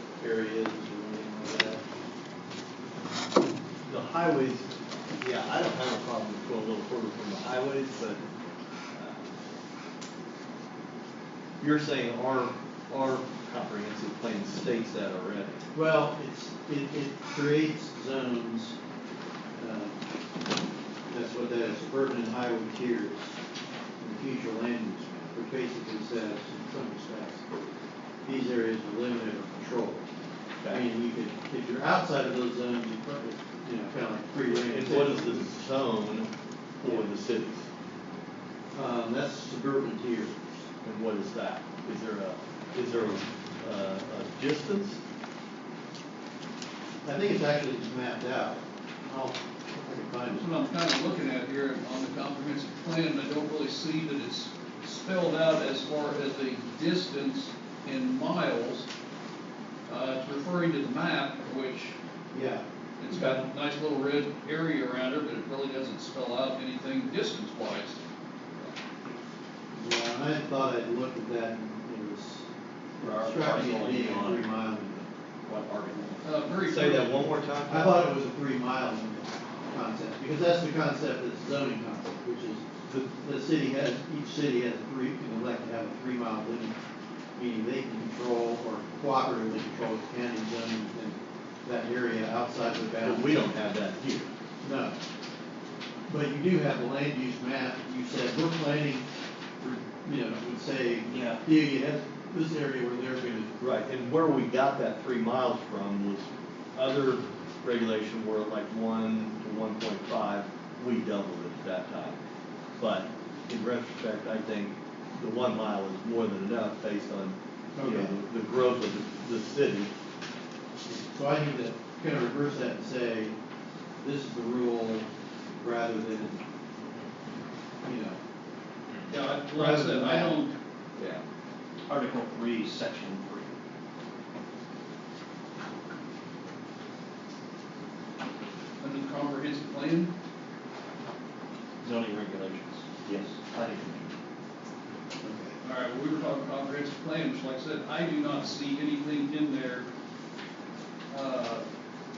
areas or anything like that. The highways, yeah, I don't have a problem with going a little further from the highways, but, uh, you're saying our, our comprehensive plan states that already. Well, it's, it, it creates zones, um, that's what that is, urban and highway tiers in the future land use map, which basically says in some respects, these areas are limited or controlled. I mean, you could, if you're outside of those zones, you probably, you know, kind of like free range. And what is the zone for the cities? Um, that's suburban tier. And what is that? Is there a, is there a, a a distance? I think it's actually just mapped out. I'll, I can find That's it. what I'm kind of looking at here on the comprehensive plan, and I don't really see that it's spelled out as far as a distance in miles. Uh, it's referring to the map, which Yeah. it's got a nice little red area around it, but it really doesn't spell out anything distance wise. Yeah, and I thought I'd looked at that and it was Our striking parcel to me on a it. three mile limit. What are Uh, very. Say that one more time. I thought it was a three mile limit concept, because that's the concept that's zoning concept, which is the, the city has, each city has a three, can elect to have a three mile limit, meaning they can control or cooperatively control the county zoning within that area outside the But bounds. we don't have that here. No. But you do have the land use map, you said, we're planning, for, you know, would say, Yeah. yeah, you have this area where they're gonna Right, and where we got that three miles from was other regulation where like one to one point five, we doubled it at that time. But in retrospect, I think the one mile is more than enough based on, you know, Okay. the- the growth of the, the city. So I need to kind of reverse that and say, this is the rule, rather than, you know, Yeah, I- like I said, I don't, Yeah. Article three, section three. under the comprehensive plan, Zoning regulations. Yes. planning commission. okay. All right, well, we were talking comprehensive plan, which like I said, I do not see anything in there, uh,